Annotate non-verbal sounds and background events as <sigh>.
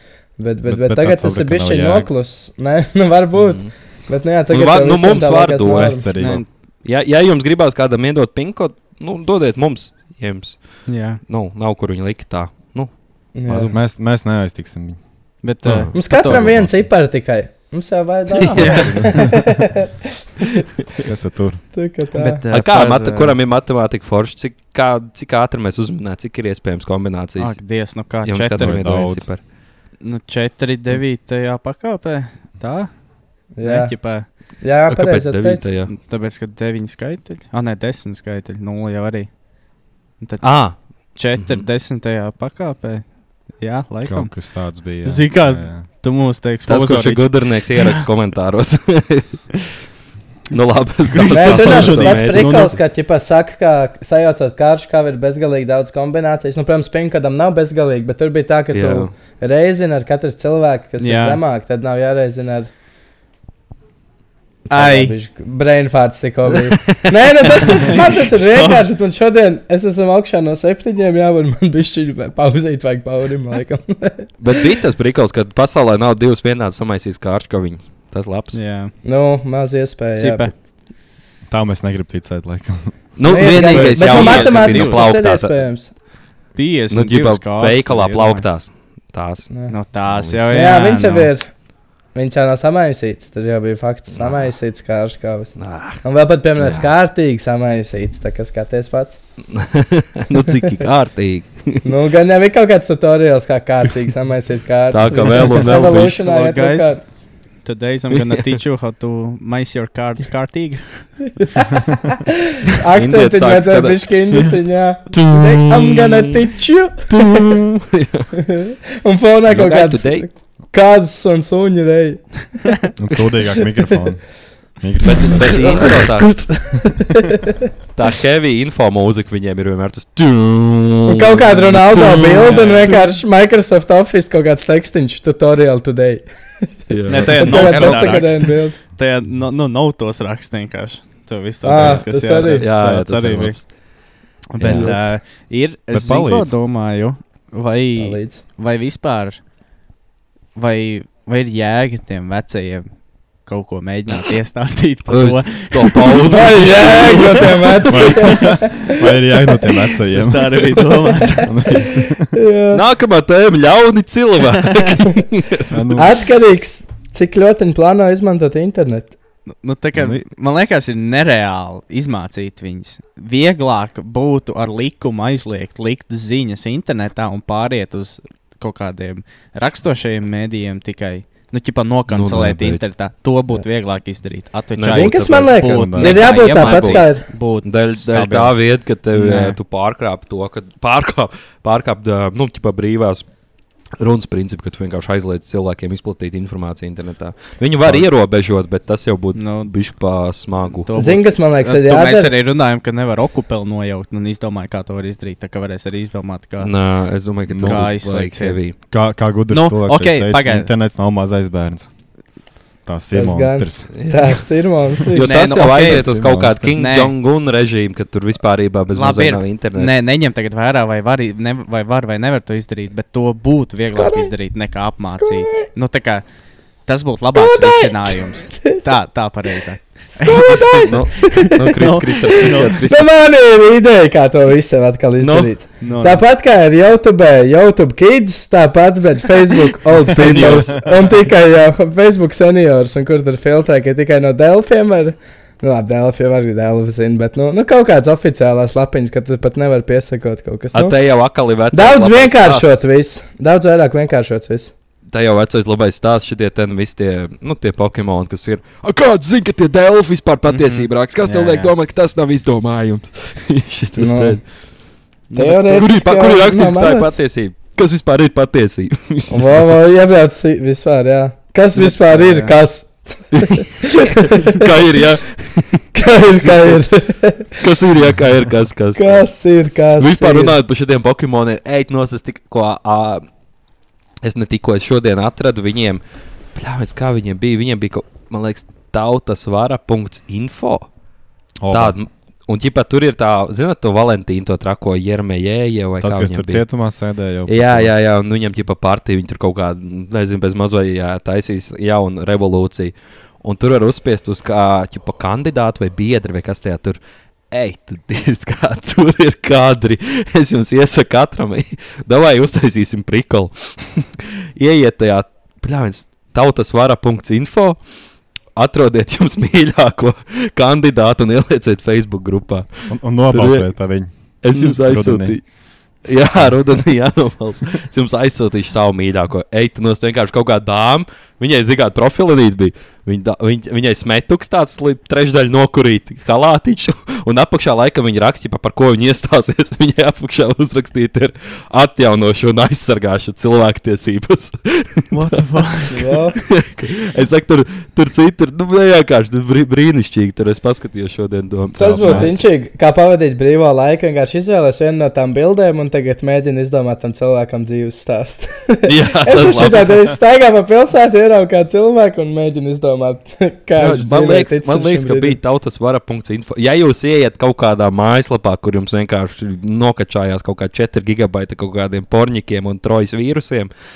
Bet, bet, Bet- bet, bet bet tagad tāds tas ir sapratu, bijis ka nav jēga. noklus. Nē, <laughs> nu varbūt. Mm. Bet, nu, jā, Nu, tagad var- tev nu, visiem mums tā var liekas dot. norma. Es ceru, Nē, Ja, ja jums gribās kādam iedot pinkodu, nu, dodiet mums. Ja jums Jā. nu, nav kur viņa likt tā. Jā. Mēs, mēs neaiztiksim viņu. Bet, Jā. ā, Mums par to katram vēl viens cipars tikai. Mums jau vajadzēja. Kas ir tur? <laughs> Tā kā tā. Bet, Ar Kā, mata, eh, kuram ir matemātika forša? Cik, kā, cik ātri mēs uzzinām, cik ir iespējams kombinācijas? Ak, Dievs, nu kā Jums četri, katram ir daudz. viens cipars. nu, četri devītajā pakāpē. Tā, jā, neķipē. jā A, Kāpēc pareizi. devītā, teici. jā? Tāpēc, ka deviņi skaitļi, ah, nē, desmit skaitļi, nulle jau arī. Un Tad Ā, četri mhm. desmitajā pakāpē. Jā, laikam. Kaut kas tāds bija. Zini kā- Tu mums teiksi, tas, kurš ir gudrnieks, ieraksta <laughs> komentāros. nu, labi, es Kristus, Nē, Tas tur tas tas ir pats mērķis. nu, prikals, ka, ja saka, ka sajaucot kāršu, kā ir bezgalīgi daudz kombinācijas, nu, protams, pinkadam nav bezgalīgi, bet tur bija tā, ka Jā. tu reizini ar katru cilvēku, kas jā. Jā. ir zemāk, tad nav jāreizina ar. Ai, Brainfārds tikko bija. Nē, nu, tas <laughs> ir, man tas ir vienkārši, bet man šodien, es esmu augšā no septiņiem, jā, un man bišķiņi pauzīt vajag paurim, laikam. Bet bija tas brīnums, ka pasaulē nav divas vienādas samaisīs kārškoviņas. Tas labs. jā, Nu, maz iespēja. jā, cipa. Tā mēs negribam ticēt, laikam. Nu, Nu, ir vienīgais, kas gan- bet no manā skatījumā matemātikas ļoti tas ir plauktās. iespējams. 50. Nu, ģipā veikalā plauktās. Tās. <laughs> Jā. No Nu, tās jau Jā, nu. ir. jā, viņš jau ir. Viņš jau nav samaisīts. Tur jau bija fakts, ka samaisīts kārš kāvis. Nā, Un vēl pat pieminēts, kārtīgi samaisīts. Tā kā skaties pats. <laughs> nu, cik kārtīgi. Nu, gan jau bija kaut kāds tutoriāls, kā kārtīgi samaisīt kārtas. Tā kā vēl un Kas vēl Evolutionā bišķi. iet kaut Guys. kā- Today I'm gonna teach you how to mace your cards <laughs> kārtīgi. Indiet Akcenti sāk mēs skatīt. vēl bišķi indusiņ, jā. Today I'm gonna teach you. Un fonā Nu, kaut kā kāds today? kazas un suņi rei. Un sūdīgāk <laughs> mikrofonu. Bet es Mikrofonu. teiktu, ka tā, "Ah, tā heavy info mūzika viņiem ir vienmēr tas. Mm. Un kaut kāda Ronaldo bilde un vienkārši Microsoft Office kaut kāds tekstiņš tutorial today. vienkārši. Nē, tā ir Un tagad nopietna pasaka, ka raksta. bilde. Tajā nu, no, no, nav tos raksts vienkārši. To viss tā Ā, tas, kas tas jādara. arī. Jā, jā, tāds tas arī bija. bija. Bet Jā. uh, ir, Bet es zinu, ko palīdz. domāju, vai, Palīdz. vai vispār, vai, vai ir jēga tiem vecajiem kaut ko mēģināt iestāstīt par Es- to? To pauzi. Vai jēga tiem <laughs> Vai ir jāiet no tiem vecajiem? Nu, Es tā arī biju domāts. <laughs> Jā. Nākamā tēma - ļauni cilvēki. Nu, Atkarīgs, cik ļoti viņi plāno izmantot internetu. Nu, Nu, tā kā, Nu, i- man liekas, ir nereāli izmācīt viņus. Vieglāk būtu ar likumu aizliegt, likt ziņas internetā un pāriet uz kaut kādiem rakstošiem mēdījiem tikai. Nu, ķipa nokancelēt Nu, nu, nē, bet- internetā. To būtu vieglāk izdarīt. Nezinu, Atveidot Nu, Zini, kas man tāpēc liekas, būtu, ir jā, jābūt ja tāpat man kā ir. būtu. Daļai daļ tā stabilu. vieta, ka tev, Nē. ā, tu pārkāp to, ka pārkāp, pārkāp ā, nu, ķipa brīvās. Runas principu, ka tu vienkārši aizliedz cilvēkiem izplatīt informāciju internetā. Viņu var ierobežot, bet tas jau būtu Nu, nu, bijis pa smagu. to Zini, kas man liekas, ir Nu, mēs jādara. arī runājam, ka nevar okupēlu nojaukt. Un izdomāju, kā to var izdarīt. Tā kā varēs arī izdomāt, kā. Nā, es domāju, ka Nu, tas kā būtu aizliegt, like heavy. Kā, kā gudrs Nu, nu, cilvēks, okei, okay, teica, pagaid. pagaid. internets nav mazais bērns. Tas ir Tas gan. monstrs. Tas ir mums. Jo Nē, Nē, tas nu, nu, jau ok, aiziet tas uz ir kaut kādu monstrs. King Nē. Jong-un režīmu, kad tur vispār Labi, ir. nav interneta. Nē, neņem tagad vērā, vai var, ne, vai, var vai nevar to izdarīt, bet to būtu vieglāk Skolai! Skolai. izdarīt nekā apmācīt. Nu, tā kā, tas būtu labāks Skolai! risinājums. Tā, tā pareizā. Skolotāji! Nu, nu, <laughs> Krist, <laughs> Nu. Kristers, Kristers, Nu, Kristers. man ir ideja, kā to visu atkal Nu. izdarīt. No, Tāpat kā ir YouTube, YouTube kids, tāpat, bet Facebook old seniors. Un tikai jā, Facebook seniors, un kur tur filtrē, ka tikai no Delfiem var. Nu, labi, Delfiem var arī Delfi zina, bet, nu, nu, kaut kāds oficiālās lapiņas, ka tu pat nevar piesakot kaut kas. A, Nu. te jau akali vecais. Daudz labais stāsts. vienkāršots viss. Daudz vairāk vienkāršots viss. Tā jau vecais labais stāsts, šitie ten visi tie, nu, tie Pokemon, kas ir. Mhm. A, kāds zina, ka tie Delfi vispār patiesība raksta? Kas tev Jā, liek jā. domāt, ka tas nav izdomājums? <laughs> Šitas Nu, te- teorētiski Kur ir pa- kur ir jau rakstīts, nav ka tā ir manots. patiesība? Kas vispār ir patiesība? <laughs> Vau, vau, iebrauc i- vispār, jā. Kas Bet, vispār jā, ir? jā. Kas? <laughs> <laughs> Kā ir, <laughs> ja? Kā ir, kā ir? <laughs> Kas ir, ja? Kā ir, kas, kas? Kas ir, kas Vispār ir? runājot par šiem Pokemoniem, ej, nos, es tikko. ā, Es ne tikko es šodien atradu viņiem, pļāvis, kā viņiem bija. Viņiem bija, kaut- man liekas, tautas vara.info. Tāda, un ģipā tur ir tā, zinot, to Valentīnu, to trako Jermejēju vai Tas, kā kas viņam tur bija. cietumā sēdēja, jau Jā, jā, jā, un viņam ģipā partija, viņi tur kaut kādā, nezinu, bez mazajā taisīs jaunu revolūciju. Un tur var uzspiest uz kā ģipā kandidātu vai biedru vai kas tajā tur. Ej, tu dirzi, kā tur ir kadri. Es jums iesaku <laughs> katram, davai uztaisīsim prikolu. Ieiet tajā, pļāvis, tautasvara.info. Atrodiet jums <laughs> mīļāko kandidātu un ielieciet Facebook grupā. Un, un nobalsojiet par viņu. Es jums Mm. aizsūtīju. Rudenī. Jā, rudenī jānobalso. Es jums aizsūtīšu savu mīļāko. Eitu no vienkārši kaut kā dāmas. Viņai zigā trofilīte bija. Viņa, da- viņ, viņai smetuks tāds li- trešdaļu nokurīt halātiņš. Un apakšā laikam viņa rakstīja, par ko viņa iestāsies. <laughs> Viņai apakšā uzrakstīta ir atjaunošu un aizsargāšu cilvēktiesības. Wow. es saku, tur, tur citur, nu, vienkārši tur brī, brīnišķīgi. Tur es paskatījos šodien domu. Tas būtu inčīgi, kā pavadīt brīvā laika. Vienkārši izvēlēties vienu no tām bildēm un tagad mēģini izdomāt tam cilvēkam dzīves stāstu. Jā, Es <laughs> tas esmu šitā labs. te staigā pa pilsētu, ieraugu kā cilvēku un mēģinu izdomāt, <laughs> kā Jā, viņš Nu, Man dzīvē liekas, ticis man šim liekas ka brīdim. bija tautas vara. Info. Ja jūs ieiet kaut kādā mājaslapā, kur jums vienkārši nokačājās kaut kāda 4 gigabaita kaut kādiem porņikiem un trojas vīrusiem,